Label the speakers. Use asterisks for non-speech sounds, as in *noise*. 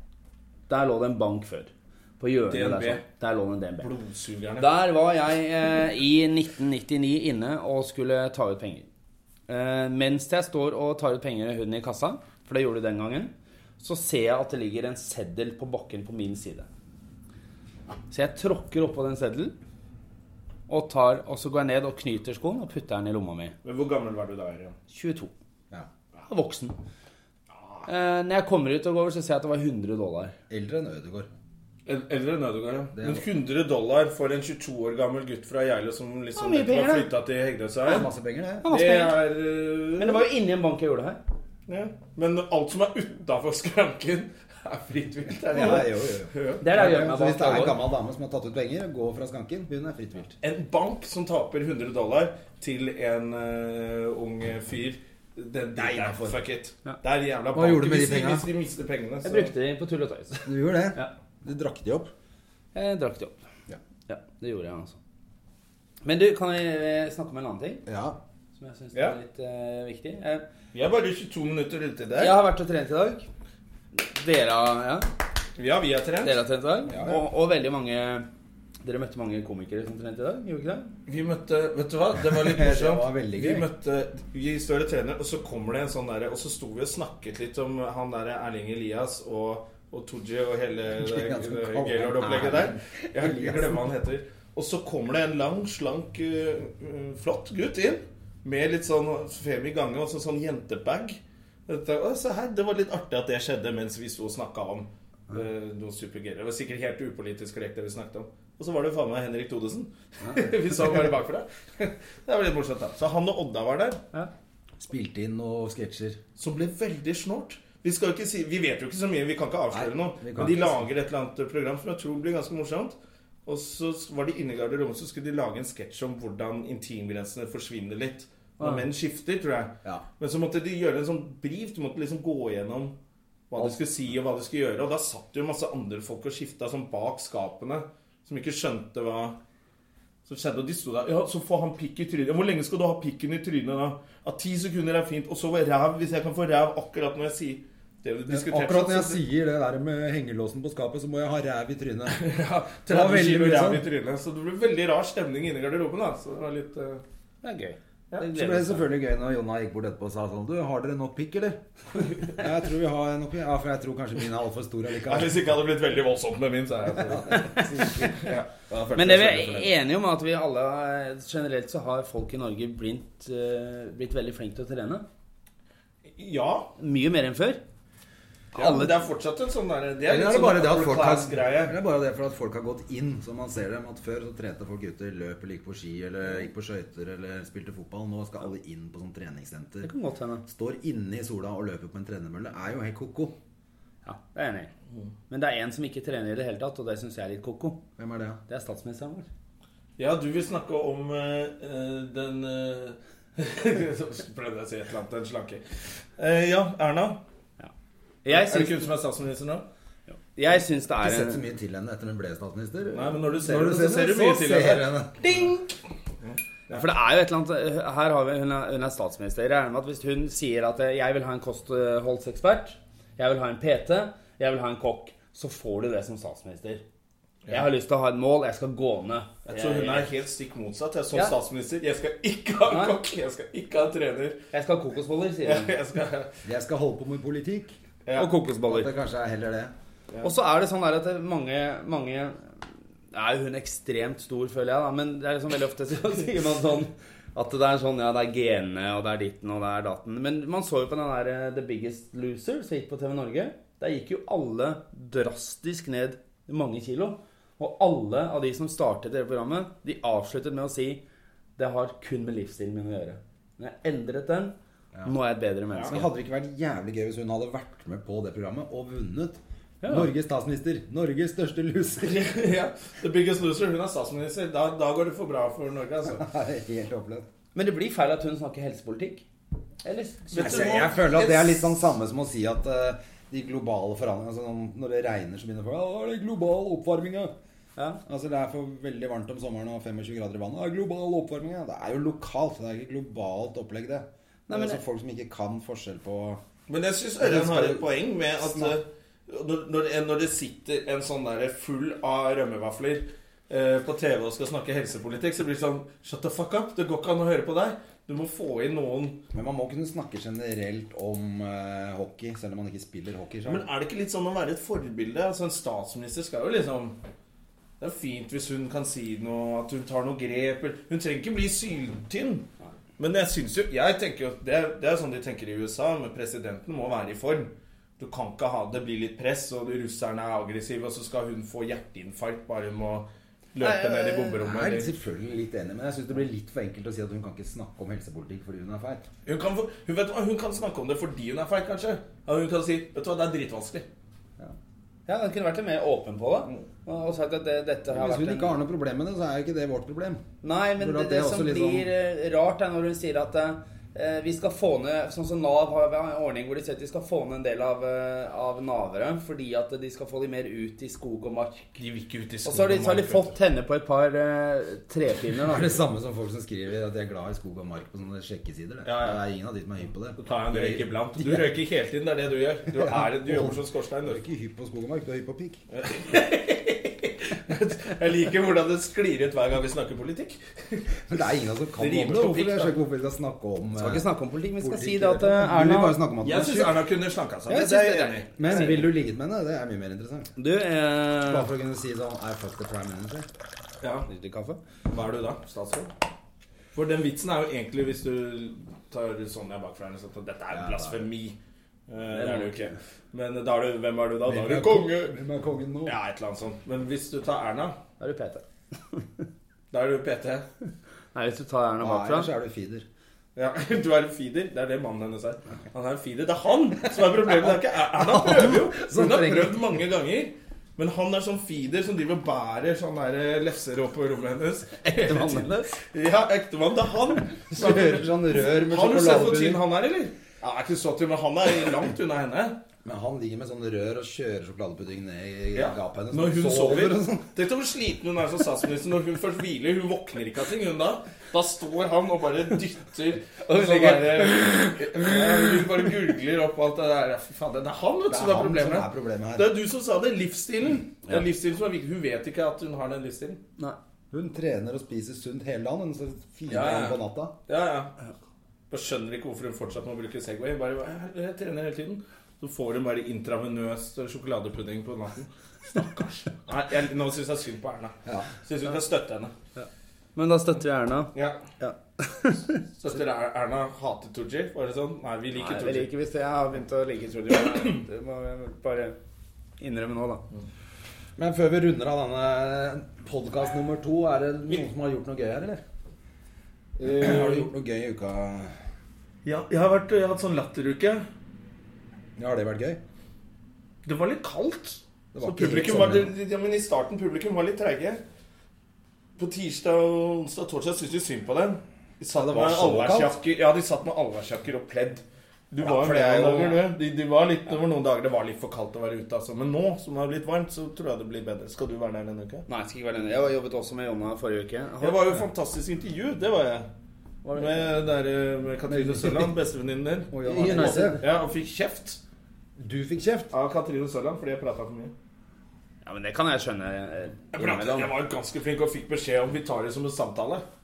Speaker 1: Der lå det en bank før. På hjørnet
Speaker 2: DNB.
Speaker 1: der. sånn. Der lå det en DNB.
Speaker 2: Blodsugerne.
Speaker 1: Der var jeg eh, i 1999 inne og skulle ta ut penger. Eh, mens jeg står og tar ut penger med hunden i kassa, for det gjorde du den gangen, så ser jeg at det ligger en seddel på bakken på min side. Så jeg tråkker oppå den seddelen, og, tar, og så går jeg ned og knyter skoen og putter den i lomma mi.
Speaker 2: Men hvor gammel var du da? Ørjan?
Speaker 1: 22.
Speaker 3: Ja.
Speaker 1: Jeg er Voksen. Eh, når jeg kommer ut og går over, så ser jeg at det var 100 dollar.
Speaker 3: Eldre enn Ødegård.
Speaker 2: El- Eldre enn Ødegaard, ja.
Speaker 3: er
Speaker 2: Men 100 dollar for en 22 år gammel gutt fra Geilo som liksom
Speaker 1: Det er mye
Speaker 2: nettopp har
Speaker 1: penger,
Speaker 2: flytta til
Speaker 3: Det
Speaker 2: Hegdøysheim
Speaker 3: er masse penger, det.
Speaker 1: Ja, masse
Speaker 2: Det
Speaker 1: penger.
Speaker 2: er
Speaker 1: Men det var jo inni en bank jeg gjorde det her.
Speaker 2: øh, ja. Men alt som er utafor skranken, *laughs* er fritt vilt. Er det
Speaker 3: Ja,
Speaker 2: det?
Speaker 3: jo, jo, jo.
Speaker 1: Det er det jeg gjør meg
Speaker 3: Så hvis det er
Speaker 1: bak
Speaker 3: en gammel dame som har tatt ut penger, gå fra skanken. Hun er fritt vilt.
Speaker 2: En bank som taper 100 dollar til en øh, ung fyr den,
Speaker 3: Nei,
Speaker 2: der,
Speaker 3: for-
Speaker 2: fuck it.
Speaker 1: Ja.
Speaker 2: Det er jævla
Speaker 3: Hva gjorde
Speaker 2: bank.
Speaker 3: du med de
Speaker 2: Hvis de,
Speaker 3: pengene?
Speaker 2: hvis de mister pengene,
Speaker 1: Jeg brukte de på tull og tøys.
Speaker 3: Du gjorde det?
Speaker 1: Ja.
Speaker 3: Du drakk de opp?
Speaker 1: Jeg Eh, drakk de opp.
Speaker 3: Ja.
Speaker 1: Ja, det gjorde jeg altså. Men du, kan vi eh, snakke om en annen ting
Speaker 3: Ja.
Speaker 1: som jeg syns
Speaker 2: Ja.
Speaker 1: er litt eh, viktig? Eh,
Speaker 2: Vi er bare 22 minutter ute der.
Speaker 1: jeg har vært og trent i dag. Dere, har- ja,
Speaker 2: Ja, vi er trent.
Speaker 1: dere har trent i dag.
Speaker 2: Ja, ja.
Speaker 1: Og, og veldig mange Dere møtte mange komikere som trente i dag, gjorde ikke det?
Speaker 2: Vi møtte Vet du hva? Det var litt morsomt.
Speaker 3: *laughs* Det var veldig
Speaker 2: Vi
Speaker 3: gøy.
Speaker 2: møtte Vi står og trener, og så kommer det en sånn derre Og så sto vi og snakket litt om han derre Erling Elias og, og Tooji og hele det
Speaker 3: *laughs* Ja, som
Speaker 2: det
Speaker 3: kaller
Speaker 2: Gaylord-opplegget der.
Speaker 3: Erling
Speaker 2: Jeg
Speaker 3: Elias.
Speaker 2: glemmer hva han heter. Og så kommer det en lang, slank, øh, øh, flott gutt inn med litt sånn femi gange og så sånn jentebag. Dette, å, se her, det var litt artig at det skjedde mens vi sto og snakka om øh, noe supergøy. Det var sikkert helt upolitisk korrekt, det vi snakket om. Og så var det jo faen meg Henrik Thodesen. *laughs* vi så han bare bakfra. *laughs* det var litt morsomt, da. Så han og Odda var der,
Speaker 1: Ja.
Speaker 3: Spilte inn noen sketsjer.
Speaker 2: som ble veldig snålt. Vi, skal jo ikke si, vi vet jo ikke så mye, vi kan ikke avsløre
Speaker 3: Nei,
Speaker 2: noe.
Speaker 3: vi kan
Speaker 2: Men de
Speaker 3: ikke.
Speaker 2: lager et eller annet program som jeg tror blir ganske morsomt. Og så var de inne i garderoben, så skulle de lage en sketsj om hvordan intimgrensene forsvinner litt. Når
Speaker 1: Ja.
Speaker 2: menn skifter, tror jeg.
Speaker 3: Ja.
Speaker 2: Men så måtte de gjøre en sånn brief. Du måtte liksom gå gjennom hva de skulle si, og hva de skulle gjøre. Og da satt det jo masse andre folk og skifta sånn bak skapene, som ikke skjønte hva som skjedde. Og de sto der Ja, så får han pikk i trynet. Ja, Hvor lenge skal du ha pikken i trynet da? Ja, ti sekunder er fint. Og så var ræv, hvis jeg kan få ræv akkurat når jeg sier Det vi
Speaker 3: Men
Speaker 2: diskuterte
Speaker 3: Akkurat når jeg
Speaker 2: så-
Speaker 3: sier det der med hengelåsen på skapet, så må jeg ha ræv
Speaker 1: *laughs*
Speaker 3: i trynet.
Speaker 2: ja,
Speaker 3: Det var
Speaker 2: 30 kilo
Speaker 3: veldig mye
Speaker 2: ræv i
Speaker 3: sånn.
Speaker 2: trynet. Så det ble veldig rar stemning inne i garderoben. da Så det var litt eh,
Speaker 1: Det er gøy.
Speaker 2: Ja,
Speaker 1: Det gleder
Speaker 3: Så ble
Speaker 1: jeg
Speaker 3: det
Speaker 1: meg.
Speaker 3: selvfølgelig gøy når Jonna gikk bort etterpå og sa sånn Du, har dere nok pikk, *laughs* eller? Jeg tror vi har nok pikk. Ja, for jeg tror kanskje min er altfor stor
Speaker 2: Nei,
Speaker 3: allikevel.
Speaker 2: Hvis ikke hadde det blitt veldig voldsomt med min, så er jeg ja.
Speaker 1: Men det vi er enige om, er at vi alle eh, generelt så har folk i Norge blitt, eh, blitt veldig flinke til å trene.
Speaker 2: ja.
Speaker 1: Mye mer enn før.
Speaker 2: ja
Speaker 1: Alle-
Speaker 2: men det er fortsatt en sånn der Det er
Speaker 3: Eller
Speaker 2: litt
Speaker 3: er det bare det at
Speaker 2: sånn
Speaker 3: folk har,
Speaker 2: overclass-greie.
Speaker 3: eller bare det for at folk har gått inn, så man ser dem? At før så trente folk ute, løp eller gikk på ski eller gikk på skøyter eller spilte fotball. Nå skal alle inn på sånn treningssenter.
Speaker 1: Det kan godt hende.
Speaker 3: Står inne i sola og løper på en trenermølle, er jo helt ko-ko.
Speaker 1: Ja, det er jeg enig i.
Speaker 2: Mm.
Speaker 1: Men det er en som ikke trener i det hele tatt, og det syns jeg er litt ko-ko.
Speaker 3: Hvem er det?
Speaker 1: Det er statsministeren vår.
Speaker 2: Ja, du vil snakke om eh, eh, den eh, *laughs* Så prøvde jeg å si et eller annet. Den slanke. Eh, ja, Erna.
Speaker 1: Jeg
Speaker 2: er det
Speaker 1: syns,
Speaker 2: ikke hun som er statsminister nå?
Speaker 1: jeg syns det
Speaker 3: Ikke
Speaker 1: er
Speaker 3: sett
Speaker 1: en
Speaker 3: så mye til henne etter hun ble statsminister.
Speaker 2: Nei, men når du ser
Speaker 3: Når du
Speaker 2: henne,
Speaker 3: ser
Speaker 2: så ser
Speaker 3: henne,
Speaker 2: du mye
Speaker 3: så
Speaker 2: til
Speaker 3: ser
Speaker 2: henne.
Speaker 3: henne.
Speaker 2: Dink!
Speaker 1: For det er jo et eller annet eh, Her har vi, hun, er, hun er statsminister. Jeg regner med at hvis hun sier at eh, 'jeg vil ha en kostholdsekspert', 'jeg vil ha en PT', 'jeg vil ha en kokk', så får du det som statsminister. Jeg har lyst til å ha et mål. Jeg skal gå ned.
Speaker 2: Jeg tror hun er helt stikk motsatt. Jeg er som
Speaker 1: Ja.
Speaker 2: statsminister. Jeg skal ikke ha en
Speaker 1: Nei.
Speaker 2: kokk, jeg skal ikke ha en trener.
Speaker 1: Jeg skal ha kokosboller, sier hun.
Speaker 2: *laughs* Jeg skal
Speaker 3: Jeg skal holde på med politikk.
Speaker 2: ja.
Speaker 1: Og
Speaker 3: At
Speaker 1: kokosboller.
Speaker 3: det kanskje er heller det.
Speaker 1: Og så er det sånn der at det- mange, mange er jo hun ekstremt stor, føler jeg, da. Men det er liksom veldig ofte så *laughs* sier man sånn at det er sånn, ja, det er genene, og det er ditten, og det er datten. Men man så jo på den der eh, The Biggest Loser som gikk på TV Norge. Der gikk jo alle drastisk ned mange kilo. Og alle av de som startet det programmet, de avsluttet med å si det har kun med livsstilen min å gjøre. Men jeg endret den. Nå er jeg et bedre
Speaker 3: Ja,
Speaker 1: menneske.
Speaker 3: men hadde det ikke vært jævlig gøy hvis hun hadde vært med på det programmet og vunnet?
Speaker 1: Ja.
Speaker 3: Norges statsminister. Norges største loser.
Speaker 2: *laughs*
Speaker 3: *laughs*
Speaker 2: ja. The biggest loser, hun er statsminister. Da, da går det for bra for Norge, altså.
Speaker 3: Helt opplevd.
Speaker 1: Men det blir feil at hun snakker helsepolitikk. Eller
Speaker 2: Vet du
Speaker 3: Altså, jeg
Speaker 2: hva?
Speaker 3: føler at det er litt sånn samme som å si at eh, de globale forandringene altså når- Når det regner, så begynner folk å det er global oppvarming, ja.
Speaker 1: ja.
Speaker 3: Altså, det er for veldig varmt om sommeren og 25 grader i vannet. «Ja, Global oppvarming, ja. Det er jo lokalt. Det er ikke globalt opplegg, det. Det
Speaker 1: Nei,
Speaker 3: er
Speaker 1: men
Speaker 3: altså
Speaker 1: det-
Speaker 3: folk som ikke kan forskjell på
Speaker 2: Men jeg syns Ørjan har et poeng med at eh, når, når, når det sitter en sånn der full av rømmevafler eh, på TV og skal snakke helsepolitikk, så blir det sånn Shut the fuck up! Det går ikke an å høre på deg. Du må få inn noen
Speaker 3: Men man må kunne snakke generelt om eh, hockey, selv om man ikke spiller hockey sjøl.
Speaker 2: Men er det ikke litt sånn å være et forbilde? Altså En statsminister skal jo liksom Det er fint hvis hun kan si noe, at hun tar noe grep eller- Hun trenger ikke bli syltynn. Men jeg syns jo Jeg tenker jo det, er- det er sånn de tenker i USA, men presidenten må være i form. Du kan ikke ha det blir litt press, og russerne er aggressive, og så skal hun få hjerteinfarkt bare hun må løpe ned i bomberommet.
Speaker 3: Jeg er
Speaker 2: eller-
Speaker 3: selvfølgelig litt enig, men jeg syns det blir litt for enkelt å si at hun kan ikke snakke om helsepolitikk fordi hun er feit.
Speaker 2: Hun kan, få- hun, vet, hva, hun kan snakke om det fordi hun er feil, kanskje. Ja, hun kan si 'Vet du hva, det er dritvanskelig'.
Speaker 1: ja, den kunne vært litt mer åpen på det. Og sagt at det, dette har
Speaker 3: Hvis
Speaker 1: vært
Speaker 3: hun ikke har noe problem med det, så er jo ikke det vårt problem.
Speaker 1: Nei, men det,
Speaker 3: Hvordan at
Speaker 1: det
Speaker 3: det også
Speaker 1: som
Speaker 3: liksom-
Speaker 1: blir eh, rart, er når hun sier at eh, vi skal få ned Sånn som Nav har en ordning hvor de sier at de skal få ned en del av, eh, av navere fordi at de skal få de mer ut i skog og mark.
Speaker 2: De vil ikke ut i
Speaker 1: Og så har de, så har de
Speaker 2: skogen, Mark.
Speaker 1: fått henne på et par eh, trepinner.
Speaker 3: Det
Speaker 1: da.
Speaker 3: er det samme som folk som skriver at de er glad i skog og mark på sånne sjekkesider. Det,
Speaker 2: Ja, ja.
Speaker 3: det er ingen av de som er hypp på det.
Speaker 2: Så tar jeg en røyk iblant. Du røyker ikke hele tiden, det er det du gjør. Du, er, du jobber som skorstein.
Speaker 3: Du
Speaker 2: Du.
Speaker 3: er ikke hypp på skog og mark, du er hypp på pikk.
Speaker 2: Jeg liker hvordan det sklir ut hver gang vi snakker politikk.
Speaker 3: Men det er ingen av oss som
Speaker 2: Det
Speaker 3: kan om det.
Speaker 2: rimer på
Speaker 3: Hvorfor,
Speaker 2: pikk,
Speaker 3: jeg
Speaker 2: da.
Speaker 3: skjønner ikke hvorfor vi skal snakke om
Speaker 1: Vi skal ikke
Speaker 3: eh,
Speaker 1: snakke om politikk, vi skal si
Speaker 3: politikk
Speaker 1: det at
Speaker 3: eller-
Speaker 1: eh,
Speaker 3: Du vil
Speaker 1: Erna
Speaker 3: bare snakke om at
Speaker 2: Jeg
Speaker 3: du
Speaker 2: syns
Speaker 3: er
Speaker 2: Erna kunne slanka seg.
Speaker 1: Jeg
Speaker 2: Det, det er jeg
Speaker 1: synes det
Speaker 2: enig i.
Speaker 1: er-
Speaker 3: syk. Men vil du ligget med henne? Det er mye mer interessant.
Speaker 1: Du eh,
Speaker 3: Bare for å kunne si sånn I fuck the prime minister.
Speaker 2: Ja.
Speaker 1: Litt kaffe?
Speaker 2: Hva er du da? Statsråd? For den vitsen er jo egentlig, hvis du tar Sonja bak for henne, sånn at dette er
Speaker 3: Ja,
Speaker 2: blasfemi. Eh, Det er det jo ikke. Men da er du Hvem er du da? Da er du
Speaker 3: Hvem
Speaker 2: konge!
Speaker 3: Hvem er kongen nå?
Speaker 2: Ja, et eller annet sånt. Men hvis du tar Erna,
Speaker 1: Da er du PT.
Speaker 2: da er du PT.
Speaker 1: Nei, hvis du tar Erna
Speaker 3: Nei, ellers
Speaker 1: bakfra
Speaker 3: er du feeder.
Speaker 2: Ja, *laughs* Du er en feeder. Det er det mannen hennes er. Han er en feeder. Det er han som er problemet. Det er ikke Erna
Speaker 3: *laughs*
Speaker 2: prøver jo. Hun har prøvd mange ganger. Men han er sånn feeder som driver og bærer sånn der lefser opp på rommet
Speaker 3: *laughs*
Speaker 2: hennes.
Speaker 3: Ektemannen hennes.
Speaker 2: *laughs* Ja, ektemann. Det er han. Så
Speaker 3: *laughs* Kjører sånn rør med
Speaker 2: Har du sett hvor
Speaker 3: sjokoladepudding.
Speaker 2: tynn han er, eller? Ja, det er ikke så tynn, men han er langt unna henne.
Speaker 3: Men han ligger med sånn rør og kjører sjokoladepudding ned i
Speaker 2: Ja.
Speaker 3: gapet hennes.
Speaker 2: Når hun sover.
Speaker 3: og sånn.
Speaker 2: Tenk deg hvor sliten hun er som statsminister når hun først hviler. Hun våkner ikke av ting, hun da. Da står han og bare dytter
Speaker 1: Og hun
Speaker 2: sånn
Speaker 1: ligger-
Speaker 2: der- Ja, Hun bare gurgler opp alt det der. Ja, Fy faen, det er han vet, du, som
Speaker 3: Det
Speaker 2: er
Speaker 3: han
Speaker 2: problemet.
Speaker 3: som er problemet
Speaker 2: Det
Speaker 3: her.
Speaker 2: er du som sa det. Livsstilen. Det
Speaker 1: Ja.
Speaker 2: er livsstilen som er viktig. Hun vet ikke at hun har den livsstilen.
Speaker 1: Nei.
Speaker 3: Hun trener og spiser sunt hele dagen, hun, så fire
Speaker 2: Ja, ja.
Speaker 3: ganger på natta.
Speaker 2: Ja, ja. Bare skjønner ikke hvorfor hun fortsatt må bruke Segway. Bare, "Jeg- jeg trener hele tiden. Så får hun bare intravenøs sjokoladepudding på natten. Stakkars. Nei, jeg, nå syns jeg synd på Erna.
Speaker 3: Ja.
Speaker 2: Syns vi kan støtte henne.
Speaker 1: Men da støtter vi Erna.
Speaker 2: Ja.
Speaker 1: Ja.
Speaker 2: *laughs* Søster Er- Erna hater Tooji? Var det sånn? Nei, vi liker
Speaker 1: Nei, det
Speaker 2: Tooji.
Speaker 1: liker vi. så Jeg har begynt å like Trudy. Det må jeg bare innrømme nå, da.
Speaker 3: Men før vi runder av denne podkast nummer to, er det noen som har gjort noe gøy her, eller? har du gjort noe gøy i uka?
Speaker 2: Ja, jeg har, vært, jeg har hatt sånn latteruke.
Speaker 3: Ja, har det vært gøy?
Speaker 2: Det var litt kaldt.
Speaker 3: Det var
Speaker 2: så
Speaker 3: ikke helt
Speaker 2: publikum var, sånn,
Speaker 3: sommer.
Speaker 2: det- ja, men I starten publikum var litt treige. På tirsdag, og onsdag og torsdag syntes vi synd på dem. De satt
Speaker 3: Ja, det
Speaker 2: med
Speaker 3: var så kaldt.
Speaker 2: allværsjakker ja, de satt med allværsjakker og pledd. Du
Speaker 3: Ja,
Speaker 2: var
Speaker 3: for
Speaker 2: jo
Speaker 3: det er
Speaker 2: med
Speaker 3: jo-
Speaker 2: noen dager, du. De, de var litt, det var noen dager det var litt for kaldt å være ute. Altså. Men nå som det har blitt varmt, så tror jeg det blir bedre. Skal du være der denne uka?
Speaker 1: Nei, jeg skal ikke være enig. Jeg har jobbet også med Jonna forrige uke.
Speaker 2: Det var jo et fantastisk intervju. Det var jeg.
Speaker 1: Var det?
Speaker 2: Med, der, eh, med Katrine Sørland, bestevenninnen din.
Speaker 3: Oi,
Speaker 2: ja.
Speaker 3: ja. I Nice.
Speaker 2: og fikk kjeft
Speaker 3: Du fikk kjeft.
Speaker 2: av Katrine Sørland fordi jeg prata for mye.
Speaker 1: Ja, men det kan jeg skjønne. eh,
Speaker 2: Jeg, pratet, jeg
Speaker 1: innimellom.
Speaker 2: var jo ganske flink og fikk beskjed om vi tar det som en samtale.